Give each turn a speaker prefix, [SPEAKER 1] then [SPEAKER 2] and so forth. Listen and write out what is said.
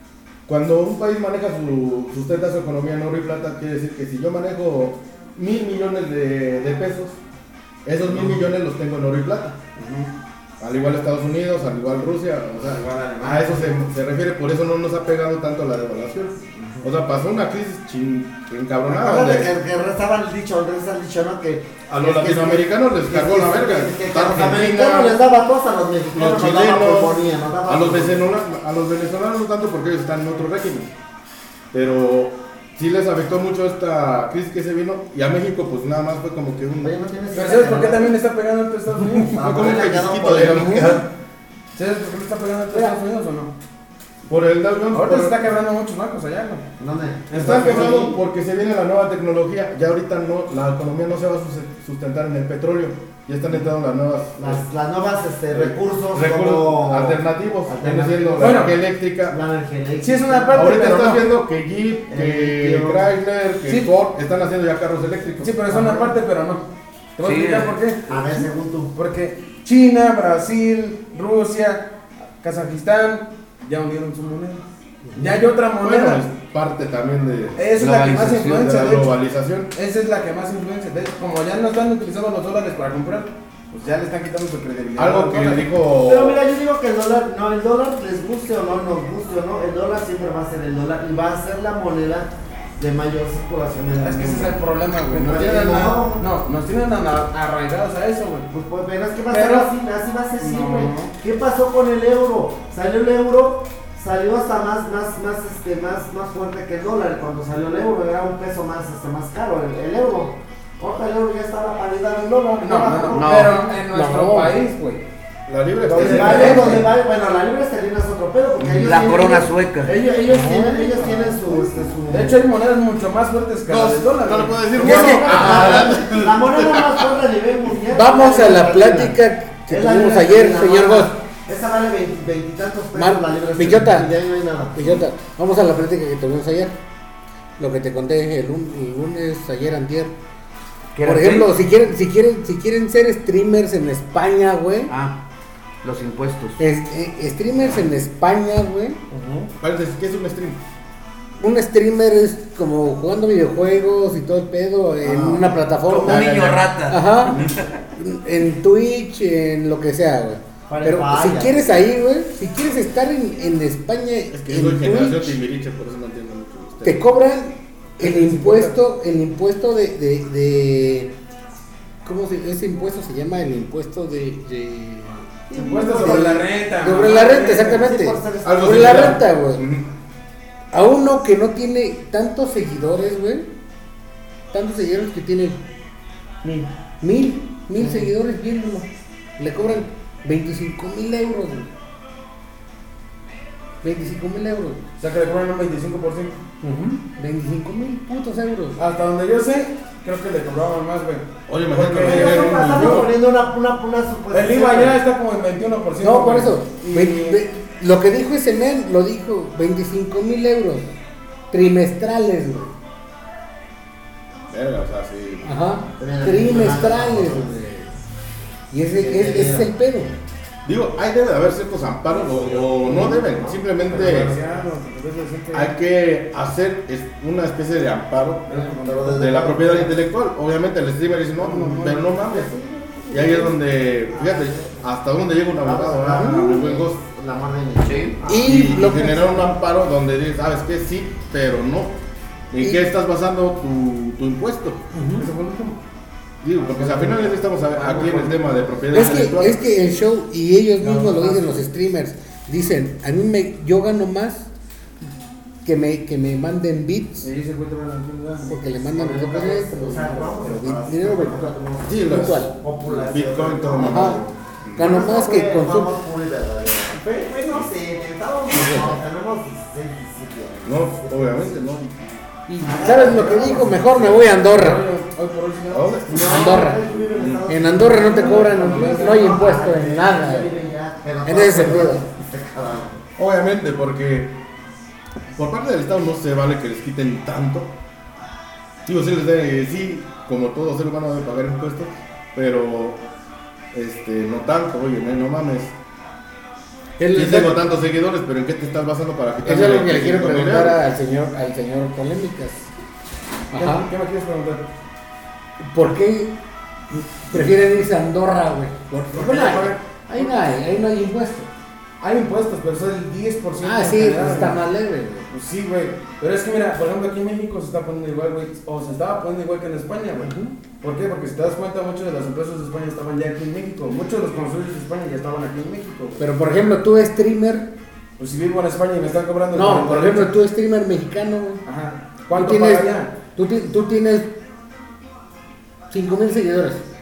[SPEAKER 1] Cuando un país maneja su, sustenta su economía en oro y plata, quiere decir que si yo manejo mil millones de, de pesos, esos mil millones los tengo en oro y plata. Al igual Estados Unidos, al igual Rusia, o sea,
[SPEAKER 2] Igual Alemania.
[SPEAKER 1] a eso se, se refiere, por eso no nos ha pegado tanto la devaluación. O sea, pasó una crisis chin, encabronada.
[SPEAKER 2] Acuérdate
[SPEAKER 1] donde
[SPEAKER 2] que, que rezaba el dicho, reza el dicho, ¿no? Que
[SPEAKER 1] Ah, A los
[SPEAKER 2] que- que-
[SPEAKER 1] latinoamericanos les
[SPEAKER 2] que-
[SPEAKER 1] cargó
[SPEAKER 2] que-
[SPEAKER 1] la verga.
[SPEAKER 2] que- que- que a los
[SPEAKER 1] Argentina,
[SPEAKER 2] americanos les daba tos, a los mexicanos
[SPEAKER 1] los
[SPEAKER 2] nos daba
[SPEAKER 1] chilenos,
[SPEAKER 2] pulmonía, nos daba
[SPEAKER 1] a los,
[SPEAKER 2] pulmonía.
[SPEAKER 1] venezolanos, a los venezolanos no tanto porque ellos están en otro régimen, pero sí les afectó mucho esta crisis que se vino y a México pues nada más fue como que un...
[SPEAKER 2] Oye, ¿no tienes
[SPEAKER 3] Pero
[SPEAKER 2] idea,
[SPEAKER 3] ¿sabes por qué
[SPEAKER 2] ¿no?
[SPEAKER 3] también le está pegando a Estados Unidos?
[SPEAKER 1] fue como un
[SPEAKER 2] Ah,
[SPEAKER 1] pellizquito,
[SPEAKER 2] por el-
[SPEAKER 1] digamos,
[SPEAKER 3] ¿Sabes por qué le está pegando a Estados Unidos o no?
[SPEAKER 1] por el Dow Jones,
[SPEAKER 3] Ahorita
[SPEAKER 1] por-
[SPEAKER 3] se está quebrando muchos bancos allá, ¿no?
[SPEAKER 2] ¿Dónde? Pues,
[SPEAKER 1] Están quebrados porque se viene la nueva tecnología, ya ahorita no, la economía no se va a sus- sustentar en el petróleo, ya están entrando las nuevas...
[SPEAKER 2] Las, las nuevas este,
[SPEAKER 1] eh,
[SPEAKER 2] recursos,
[SPEAKER 1] recursos
[SPEAKER 2] como
[SPEAKER 1] alternativos, viene
[SPEAKER 2] alternativos.
[SPEAKER 1] siendo la
[SPEAKER 3] Bueno.
[SPEAKER 1] energía eléctrica,
[SPEAKER 2] la energía
[SPEAKER 3] Sí, es una parte,
[SPEAKER 1] Ahorita
[SPEAKER 3] pero
[SPEAKER 1] estás
[SPEAKER 3] no.
[SPEAKER 1] viendo que Jeep, que
[SPEAKER 2] Eh, tío.
[SPEAKER 1] Chrysler, que
[SPEAKER 3] Sí.
[SPEAKER 1] Ford están haciendo ya carros eléctricos.
[SPEAKER 3] Sí, pero es una parte, pero no. Te voy a
[SPEAKER 4] Sí.
[SPEAKER 3] explicar por qué.
[SPEAKER 2] A ver, según tú.
[SPEAKER 3] Porque China, Brasil, Rusia, Kazajistán ya hundieron su moneda. Ya hay otra
[SPEAKER 1] Bueno,
[SPEAKER 3] moneda.
[SPEAKER 1] es parte también de,
[SPEAKER 3] Esa es la que más
[SPEAKER 1] globalización, de
[SPEAKER 3] influencia,
[SPEAKER 1] la
[SPEAKER 3] de hecho.
[SPEAKER 1] globalización.
[SPEAKER 3] Esa es la que más influencia. ¿ves? Como ya no están utilizando los dólares para comprar, pues ya le están quitando su credibilidad.
[SPEAKER 1] Algo que dijo...
[SPEAKER 2] Pero mira, yo digo que el dólar, no, el dólar les guste o no nos guste o no, el dólar siempre va a ser el dólar y va a ser la moneda de mayor circulación en el
[SPEAKER 3] Es que ese es el
[SPEAKER 2] mundo.
[SPEAKER 3] problema, güey. Nos
[SPEAKER 2] No,
[SPEAKER 3] tienen,
[SPEAKER 2] no.
[SPEAKER 3] a- no, nos tienen a- arraigados a eso, güey.
[SPEAKER 2] Pues, pues, pero es que va a
[SPEAKER 3] Pero-
[SPEAKER 2] ser así, así va a ser
[SPEAKER 3] No.
[SPEAKER 2] siempre. ¿Qué pasó con el euro? Salió el euro, salió hasta más, más, más, este, más, más fuerte que el dólar. Cuando salió el euro era un peso más, este, más caro el, el euro. Ahorita el euro ya está a la paridad del dólar.
[SPEAKER 3] No, no,
[SPEAKER 4] no.
[SPEAKER 3] Pero en nuestro
[SPEAKER 5] No.
[SPEAKER 3] país, güey.
[SPEAKER 1] La libre
[SPEAKER 2] Donde
[SPEAKER 1] expresión.
[SPEAKER 2] vaya, donde vaya, bueno, la libra esterlina es otro pedo porque ellos
[SPEAKER 4] La
[SPEAKER 2] tienen-
[SPEAKER 4] corona sueca.
[SPEAKER 2] Ellos, ellos tienen, ellos tienen su, este, su-
[SPEAKER 3] De hecho, hay monedas mucho más fuertes que las del dólar.
[SPEAKER 1] No le
[SPEAKER 3] güey.
[SPEAKER 1] puedo decir
[SPEAKER 5] Y es que-
[SPEAKER 1] bueno.
[SPEAKER 2] Ah, la moneda más fuerte a nivel mundial.
[SPEAKER 5] Vamos a la
[SPEAKER 2] esterlina.
[SPEAKER 5] plática que
[SPEAKER 2] Es la
[SPEAKER 5] tuvimos
[SPEAKER 2] libra
[SPEAKER 5] ayer,
[SPEAKER 2] esterlina,
[SPEAKER 5] señor
[SPEAKER 2] vale-
[SPEAKER 5] Goss.
[SPEAKER 2] Esa vale veinti- veintitantos pesos
[SPEAKER 5] Mar-
[SPEAKER 2] la libra
[SPEAKER 5] Villota.
[SPEAKER 2] esterlina, y Ya no hay nada.
[SPEAKER 5] Villota, vamos a la plática que tuvimos ayer. Lo que te conté el, lun- el lunes, ayer, antier. Por ejemplo, si quieren, si quieren, si quieren ser streamers en España, güey.
[SPEAKER 4] Ah, los impuestos.
[SPEAKER 5] es- eh, streamers en España, güey.
[SPEAKER 1] Parece que es un stream.
[SPEAKER 5] Un streamer es como jugando videojuegos y todo el pedo en
[SPEAKER 1] Ah,
[SPEAKER 5] una
[SPEAKER 4] Como
[SPEAKER 5] plataforma.
[SPEAKER 4] un niño rata.
[SPEAKER 5] Ajá. En Twitch, en lo que sea, güey.
[SPEAKER 2] Para
[SPEAKER 5] Pero
[SPEAKER 2] el
[SPEAKER 5] si
[SPEAKER 2] Bayern.
[SPEAKER 5] quieres ahí, güey, si quieres estar en, en España,
[SPEAKER 1] Es que
[SPEAKER 5] en
[SPEAKER 1] soy generación
[SPEAKER 5] Twitch,
[SPEAKER 1] timbiriche, por eso no entiendo mucho. usted.
[SPEAKER 5] te cobran el impuesto, el impuesto de, de, de- ¿cómo se, ese impuesto se llama? El impuesto de, de-
[SPEAKER 3] Impuestos sobre la renta.
[SPEAKER 5] sobre
[SPEAKER 3] ¿no?
[SPEAKER 5] la renta,
[SPEAKER 2] Sí,
[SPEAKER 5] exactamente.
[SPEAKER 2] por ser esterlina.
[SPEAKER 1] Algo
[SPEAKER 5] Por la
[SPEAKER 1] similar.
[SPEAKER 5] renta, güey.
[SPEAKER 1] Ujú.
[SPEAKER 5] A uno que no tiene tantos seguidores, güey, tantos seguidores que tiene
[SPEAKER 2] Mil.
[SPEAKER 5] mil, mil seguidores viéndolo, le cobran 25 mil euros, güey. 25 mil euros.
[SPEAKER 3] O sea, que le cobran un 25%.
[SPEAKER 5] 25 mil putos euros.
[SPEAKER 3] Hasta donde yo sé, creo que le cobraban más, güey.
[SPEAKER 1] Oye, imagínate
[SPEAKER 3] Porque
[SPEAKER 1] que
[SPEAKER 2] Pero
[SPEAKER 1] llegue
[SPEAKER 2] eso
[SPEAKER 1] un-
[SPEAKER 2] pasaba
[SPEAKER 3] yo-
[SPEAKER 2] poniendo una, una, una supuesta-
[SPEAKER 3] El IVA ya está como en 21%.
[SPEAKER 5] No, por
[SPEAKER 3] güey.
[SPEAKER 5] eso.
[SPEAKER 3] Y-
[SPEAKER 5] ve- ve- lo que dijo ese men, lo dijo, 25 mil euros trimestrales, güey.
[SPEAKER 1] Verga, o sea, sí.
[SPEAKER 5] Ajá. Trimestrales, güey. Y ese, ese- ese es el pedo.
[SPEAKER 1] Digo, ahí debe de haber ciertos amparos o, o no deben. Simplemente
[SPEAKER 3] Demasiado, entonces, sí que-
[SPEAKER 1] hay que hacer es- una especie de amparo
[SPEAKER 2] Pero desde-
[SPEAKER 1] de la propiedad intelectual. Obviamente el streamer dice, no, no, pero no mames. Y ahí es donde, fíjate, hasta dónde llega un abogado,
[SPEAKER 2] Ah,
[SPEAKER 1] ¿verdad? Muy buen gozo.
[SPEAKER 2] La madre de mi-
[SPEAKER 4] Sí.
[SPEAKER 5] Y,
[SPEAKER 1] Y,
[SPEAKER 5] lo que-
[SPEAKER 1] generar un amparo donde dices, ¿sabes qué? Sí, pero no. ¿En
[SPEAKER 5] Y-
[SPEAKER 1] qué estás basando tu, tu impuesto?
[SPEAKER 3] Eso fue lo último.
[SPEAKER 1] Digo, porque al final ya estamos a- aquí en el tema de propiedad
[SPEAKER 5] Es
[SPEAKER 1] intelectual.
[SPEAKER 5] que, es que el show, y ellos mismos lo dicen los streamers, dicen, a mí me, yo gano más que me, que me manden beats,
[SPEAKER 3] Sí, ese güey también lo entiendo, ¿verdad?
[SPEAKER 5] porque le mandan los otros, pero-
[SPEAKER 2] O sea, vamos
[SPEAKER 5] pero
[SPEAKER 2] a-
[SPEAKER 5] bit- dinero virtual.
[SPEAKER 1] Sí, los
[SPEAKER 5] virtual.
[SPEAKER 2] Populación.
[SPEAKER 1] Bitcoin, todo mamá.
[SPEAKER 5] Ajá. Gano más que consumo.
[SPEAKER 2] Vamos muy verdadero. Fue- fue, no sé, estábamos- no, tenemos 16, 17 años.
[SPEAKER 1] No, obviamente no.
[SPEAKER 5] Y sabes lo que digo, mejor me voy a Andorra.
[SPEAKER 3] Hoy por hoy, sí, ¿no?
[SPEAKER 1] Ahora,
[SPEAKER 5] Andorra. En Andorra no te cobran, no hay impuesto en nada. En ese sentido.
[SPEAKER 1] Obviamente, porque por parte del Estado no se vale que les quiten tanto. Digo, sí, les debe, sí como todo ser humano debe pagar impuestos, pero este, no tanto, oye, no, no mames.
[SPEAKER 5] El-
[SPEAKER 1] Sí
[SPEAKER 5] el-
[SPEAKER 1] tengo tantos seguidores, pero ¿en qué te estás basando para quitarme
[SPEAKER 5] es algo que le quiero
[SPEAKER 1] 25 mil
[SPEAKER 5] preguntar
[SPEAKER 1] euros?
[SPEAKER 5] al señor, al señor Polémicas.
[SPEAKER 3] ¿Qué-
[SPEAKER 5] Ajá.
[SPEAKER 3] ¿Qué me quieres preguntar?
[SPEAKER 5] ¿Por qué prefieren irse a Andorra, güey?
[SPEAKER 3] por
[SPEAKER 5] Bueno,
[SPEAKER 3] qué? Por-
[SPEAKER 5] Ahí no hay, ahí no hay impuesto.
[SPEAKER 3] Hay impuestos, pero son el 10%.
[SPEAKER 5] Ah,
[SPEAKER 3] en
[SPEAKER 5] sí,
[SPEAKER 3] general,
[SPEAKER 5] pues está
[SPEAKER 3] güey.
[SPEAKER 5] más leve, güey.
[SPEAKER 3] Pues sí, güey. Pero es que mira, por ejemplo, aquí en México se está poniendo igual, güey. O se estaba poniendo igual que en España, güey. ¿Por qué? Porque si te das cuenta, muchas de las empresas de España estaban ya aquí en México. Muchos de los consumidores de España ya estaban aquí en México, güey.
[SPEAKER 5] Pero por ejemplo, tú streamer,
[SPEAKER 3] Pues si vivo en España y me están cobrando. el
[SPEAKER 5] no, por
[SPEAKER 3] 48,
[SPEAKER 5] ejemplo, tú streamer mexicano, güey.
[SPEAKER 3] Ajá.
[SPEAKER 5] Tú
[SPEAKER 3] ¿Cuánto
[SPEAKER 5] tienes,
[SPEAKER 3] pagaría?
[SPEAKER 5] tú, ti- tú tienes 5 mil seguidores.